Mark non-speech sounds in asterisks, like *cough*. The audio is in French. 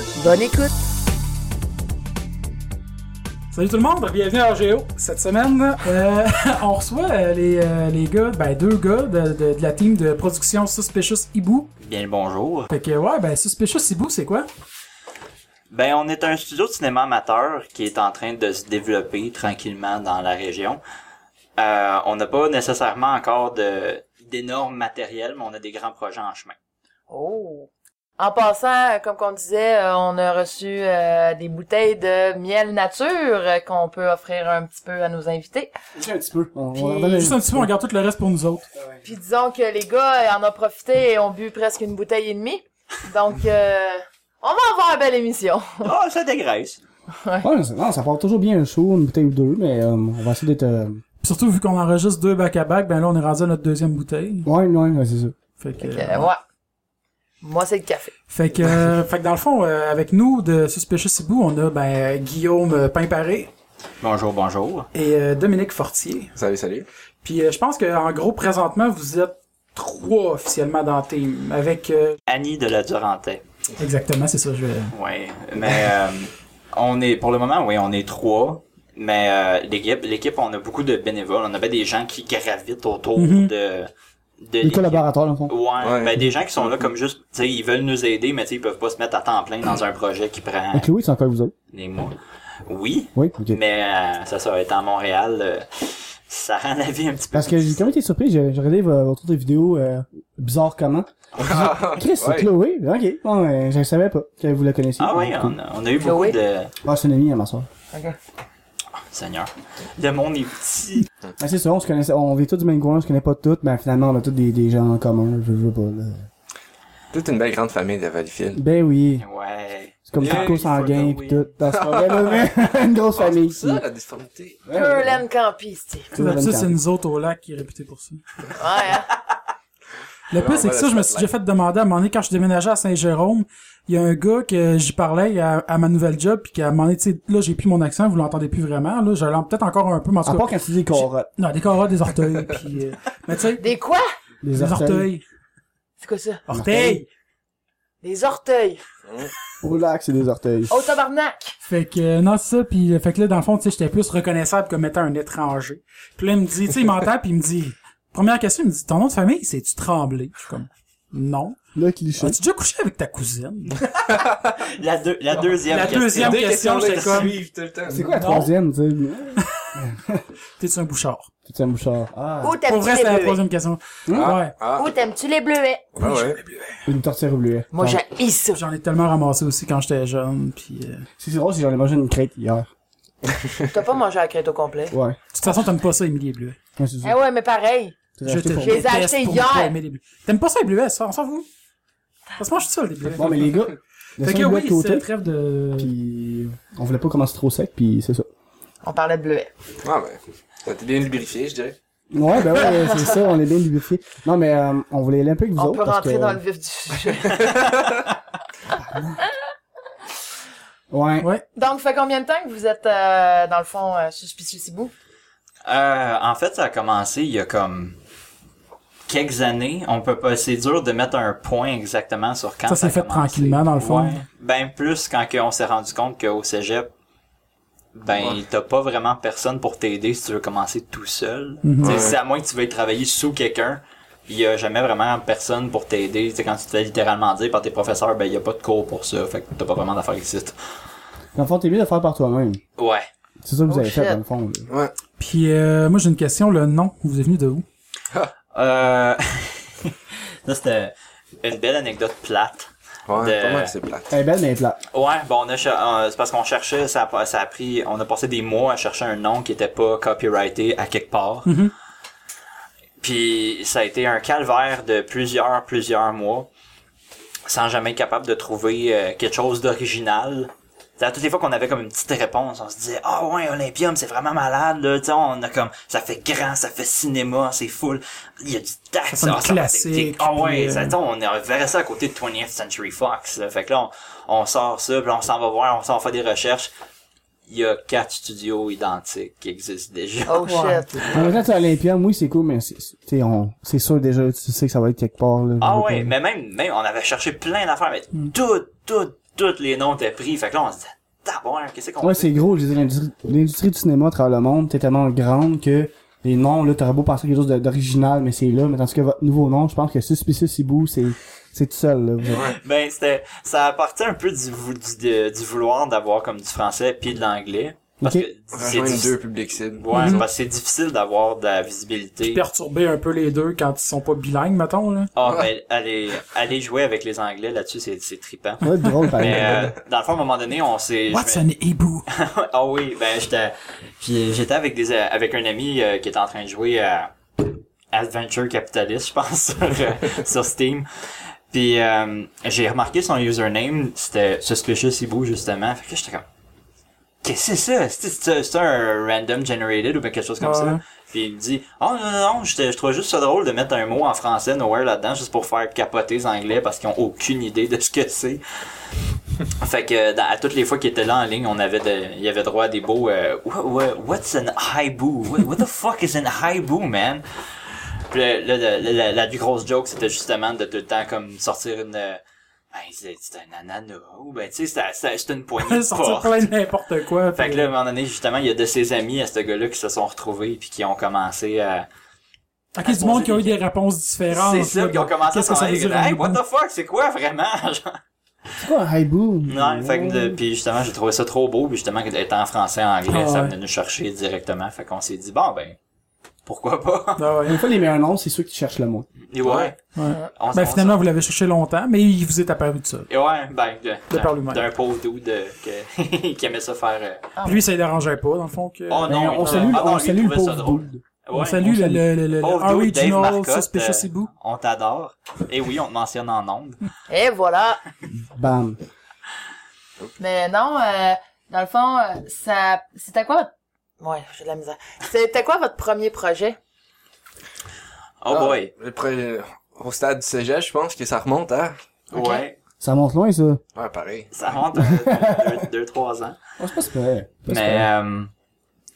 Bonne écoute. Salut tout le monde, bienvenue à RGO. Cette semaine, euh, *laughs* on reçoit euh, les, euh, les gars, ben deux gars de, de- de la team de production Suspicious Hibou. Bien le bonjour. Fait que ouais, ben Suspicious Hibou, c'est quoi? Ben, on est un studio de cinéma amateur qui est en train de se développer tranquillement dans la région. Euh, on n'a pas nécessairement encore de d'énormes matériels, mais on a des grands projets en chemin. Oh. En passant, euh, comme qu'on disait, euh, on a reçu euh, des bouteilles de miel nature euh, qu'on peut offrir un petit peu à nos invités. un petit peu. On, Puis- on en donne Juste un petit peu, on garde tout le reste pour nous autres. Puis disons que les gars euh, en ont profité et ont bu presque une bouteille et demie. Donc, euh, on va avoir une belle émission. Oh, ça dégraisse. Ouais, c'est- non, ça part toujours bien un show, une bouteille ou deux, mais euh, on va essayer d'être... euh, Puis surtout, vu qu'on enregistre deux back-à-back, ben là, on est rendu à notre deuxième bouteille. Ouais, ouais, ouais, c'est ça. Fait que, Euh, ouais. Moi, c'est le café. fait que, euh, fait que dans le fond, euh, avec nous de Suspicious Hibou, on a ben Guillaume Pimparé Bonjour, bonjour. et euh, Dominique Fortier. Salut, salut. Puis euh, je pense que en gros, présentement, vous êtes trois officiellement dans la team. Avec... euh, Annie de la Durantais. Exactement, c'est ça, je vais... Ouais, mais euh, on est pour le moment, oui, on est trois. Mais euh, l'équipe, l'équipe, on a beaucoup de bénévoles. On avait des gens qui gravitent autour Mhm. de de Les l'équipe. collaborateurs, dans le fond. Ouais, Ouais. ben des gens qui sont là comme juste, tu sais, ils veulent nous aider, mais tu sais, ils peuvent pas se mettre à temps plein dans un projet qui prend Et Chloé, c'est encore vous autres. des mois. Oui, Oui, ok. mais euh, ça, ça va être en Montréal, euh, ça rend la vie un petit peu. Parce que j'ai quand même été surpris, j'ai j'ai regardé vo- votre autre vidéo euh, Bizarre comment. Ah. Ah, Chris, c'est Ouais. Chloé. Ok, bon, ben, je ne savais pas que vous la connaissiez. Ah oui, Cool. on a, on a eu beaucoup Chloé? de. Ah, c'est une amie à ma soeur. Seigneur, le monde est petit. Ah, c'est ça, on se connaissait, on vit tous du même coin, on se connaît pas toutes, mais finalement, on a tous des, des gens en commun, je veux pas, là. *laughs* Toute une belle grande famille de Valleyfield. Ben oui. Ouais. C'est comme Yeah, Franco sanguin pis fuck oui. Ah, tout. Dans ce vrai, là, mais- *laughs* une grosse famille ici. Ça, la difformité. Ouais, ouais. Curland Campiste. C'est une bonne Ça, c'est carte. nous autres au lac qui est réputé pour ça. Ouais, hein? Le Alors, pire, c'est que voilà, ça, je me suis spotlight. déjà fait demander à un moment donné, quand je déménageais à Saint-Jérôme, il y a un gars que j'y parlais à, à ma nouvelle job, puis qu'à un moment donné, tu sais, là, j'ai plus mon accent, vous l'entendez plus vraiment, là, je l'entends peut-être encore un peu, mais en À tout part cas, quand tu dis corotte, non, des coraux, des orteils, puis... euh, mais tu sais, Des quoi? les des orteils. orteils. C'est quoi ça? Orteils! Des orteils. Au lac, c'est des orteils. Au Oh, tabarnak! Fait que, euh, non, c'est ça, puis euh, fait que là, dans le fond, tu sais, j'étais plus reconnaissable comme étant un étranger. Puis là, il me dit, tu sais, il m'entend, puis il me dit... Première question, il me dit, ton nom de famille, c'est-tu Tremblay? Je suis comme, non. Le cliché. As-tu déjà couché avec ta *laughs* cousine? La, deux- la deuxième La question. deuxième Deux question, questions j'étais de comme, suivre tout le temps. C'est quoi la Non. troisième, tu sais? t'es-tu un bouchard? Tu un bouchard. Ah. Où Pour t'aimes-tu vrai, les c'est la bleuets? troisième question. Hein? Ah, Ouais. Ah, Où t'aimes-tu les bleuets? Oh, ouais, ouais. Une tortillère au bleuet. Moi, Ah. j'ai ça. *laughs* J'en ai tellement ramassé aussi quand j'étais jeune, puis... euh, De C'est c'est drôle, c'est que j'en ai mangé une crête hier. T'as pas mangé la crête au complet? Ouais. toute façon, t'aimes pas ça, Émilie et Bleuet. Ouais, c'est ça. Ah ouais, mais pareil. T'as Je acheté te pour J'ai moi. les ai déteste achetés pour hier. pas aimer les Bleuets. T'aimes pas ça, les Bleuets, ça, on s'en fout. Parce que moi, je suis seul, les Bleuets. Bon, mais les gars, Fait laissons que le gars de oui, c'est côté, trêve de... pis on voulait pas commencer trop sec, pis c'est ça. On parlait de bleuets. Ah, ben. Ça t'es bien lubrifié, je dirais. Ouais, ben ouais, c'est ça, on est bien lubrifiés. Non, mais euh, on voulait aller un peu avec vous On autres. peut parce rentrer que- dans le vif du sujet. *laughs* Ouais. Ouais. Donc, fait combien de temps que vous êtes, euh, dans le fond, euh, suspicieux Cibou? Euh, en fait, ça a commencé il y a comme quelques années. On peut pas, c'est dur de mettre un point exactement sur quand. Ça s'est a fait commencé. tranquillement, dans le fond. Ouais. Ben plus quand que on s'est rendu compte qu'au cégep, ben t'as pas vraiment personne pour t'aider si tu veux commencer tout seul. Mhm. Tu sais, Ouais. C'est à moins que tu veuilles travailler sous quelqu'un. Il y a jamais vraiment personne pour t'aider. Tu sais, quand tu te fais littéralement dire par tes professeurs, ben il y a pas de cours pour ça. Fait que t'as pas vraiment d'affaires ici. Dans le fond, t'es mieux de faire par toi-même. Ouais. C'est ça que vous Oh, avez fait, shit. dans le fond. là. Ouais. Puis euh, moi, j'ai une question, le nom, vous êtes venu de où? Euh... *laughs* ça c'était une belle anecdote plate. Ouais, De- pas mal, c'est plate. Elle est belle, mais elle est plate. Ouais, bon, on a, cher- euh, c'est parce qu'on cherchait, ça a, pas- ça a pris, on a passé des mois à chercher un nom qui était pas copyrighté à quelque part. Mm-hmm. Puis ça a été un calvaire de plusieurs, plusieurs mois, sans jamais être capable de trouver euh, quelque chose d'original. Tu sais, À toutes les fois qu'on avait comme une petite réponse, on se disait ah ouais Olympium c'est vraiment malade là, Tu sais, on a comme ça fait grand, ça fait cinéma, c'est full, il y a du tax, Ça sonne ah, fait classique, Ah ouais, puis, ça- euh, tu sais, on on verrait ça à côté de 20th Century Fox. là. Fait que là, on, on sort ça, puis là, on s'en va voir, on s'en fait des recherches. il y a quatre studios identiques qui existent déjà. Oh Ouais. shit. En même temps, c'est Olympium, oui, c'est cool, mais c'est- c'est t'sais, on- c'est sûr déjà, tu sais que ça va être quelque part. Là, Ah Je veux ouais, pas- mais même, même, on avait cherché plein d'affaires, mais Mm. toutes, toutes, toutes les noms étaient pris. Fait que là, on se disait, tabarnak, qu'est-ce qu'on Ouais, fait? c'est gros, je veux dire, l'industrie- l'industrie du cinéma à travers le monde, t'es tellement grande que les noms, là, t'aurais beau penser à quelque chose de- d'original, mais c'est là, mais tandis que votre nouveau nom, je pense que Suspicious Hibou, c'est, c'est tout seul, là. Vous êtes- Ben, c'était, ça appartient un peu du, vou- du, de- du vouloir d'avoir comme du français puis de l'anglais. Parce Ok. Mhm. que c'est Rejoindre difficile. deux publics cibles. Ouais, parce que c'est difficile d'avoir de la visibilité. Perturber un peu les deux quand ils sont pas bilingues, mettons, là. Ah, ben, aller, aller jouer avec les anglais là-dessus, c'est, c'est trippant. Ça va être drôle, par Mais, exemple. euh, dans le fond, à un moment donné, on s'est, je What's me- an hibou? *laughs* Ah oui, ben j'étais puis j'étais avec des avec un ami euh, qui était en train de jouer euh, à Adventure Capitalist, je pense sur, euh, sur Steam. Puis euh, j'ai remarqué son username, c'était Suspicious Hibou justement. Fait que j'étais comme Qu'est-ce que c'est ça? C'est- C'est c'est un random generated ou bien quelque chose comme Ouais. ça? Puis il me dit Oh non non non, j'étais- je trouve juste ça drôle de mettre un mot en français nowhere là-dedans juste pour faire capoter les anglais parce qu'ils ont aucune idée de ce que c'est. Fait que dans- à toutes les fois qu'il était là en ligne, on avait de, il y avait droit à des beaux euh, Wha- wha- What's an highboo? What, what the fuck is an highboo, man? Puis le- le- le- la, la plus grosse joke, c'était justement de tout le temps comme sortir une euh, ben, c'est c'est un ananas ou ben tu sais c'était- c'était c'était une poignée *laughs* *laughs* de Sortir porte. plein de n'importe quoi. Fait que puis- là, à un moment donné, justement, il y a de ses amis à ce gars-là qui se sont retrouvés puis qui ont commencé à. Ok, c'est du monde qui a eu des réponses différentes. C'est ça, là, puis ils ont donc, commencé à Qu'est-ce que ça s'en veut dire? un Hey, what hibou? the fuck, c'est quoi vraiment? *laughs* Genre, C'est quoi un hibou? Non, fait que Mmh. de- puis justement, j'ai trouvé ça trop beau, puis justement, étant en français, en anglais, Ah ça ouais. venait nous chercher directement, fait qu'on s'est dit, bon, ben, pourquoi pas? *laughs* Ah ouais. Des fois, les meilleurs noms, c'est ceux qui cherchent le mot. Et ouais. Ouais. Ouais. On, Ben on- finalement, vous l'avez cherché longtemps, mais il vous est apparu de ça. Et ouais, ben, de, De par lui-même. d'un pauvre dude euh, que- *laughs* qui aimait ça faire, euh, Ah. Puis Lui, ça ne dérangeait pas, dans le fond. Que... oh Ben, non, on il- salue, ah non, on lui, il salue le trouvait ça pauvre drôle. dude. on Ouais. salue le, le, le, le Pauvre dude, Dave original Marcotte, Suspicious euh, Hibou. On t'adore. Et oui, on te mentionne en nombre. Et voilà. Bam. Mais non, euh, dans le fond, euh, ça, c'était quoi votre... Ouais, j'ai de la misère. C'était quoi votre premier projet? Ah. Oh boy. Ah, Le pre- Au stade du cégep, je pense que ça remonte à... Ok. Ouais. Ça monte loin, ça. Ouais, pareil. Ça rentre euh, deux, deux, trois ans. Oh, c'est pas super. C'est pas Mais super. euh,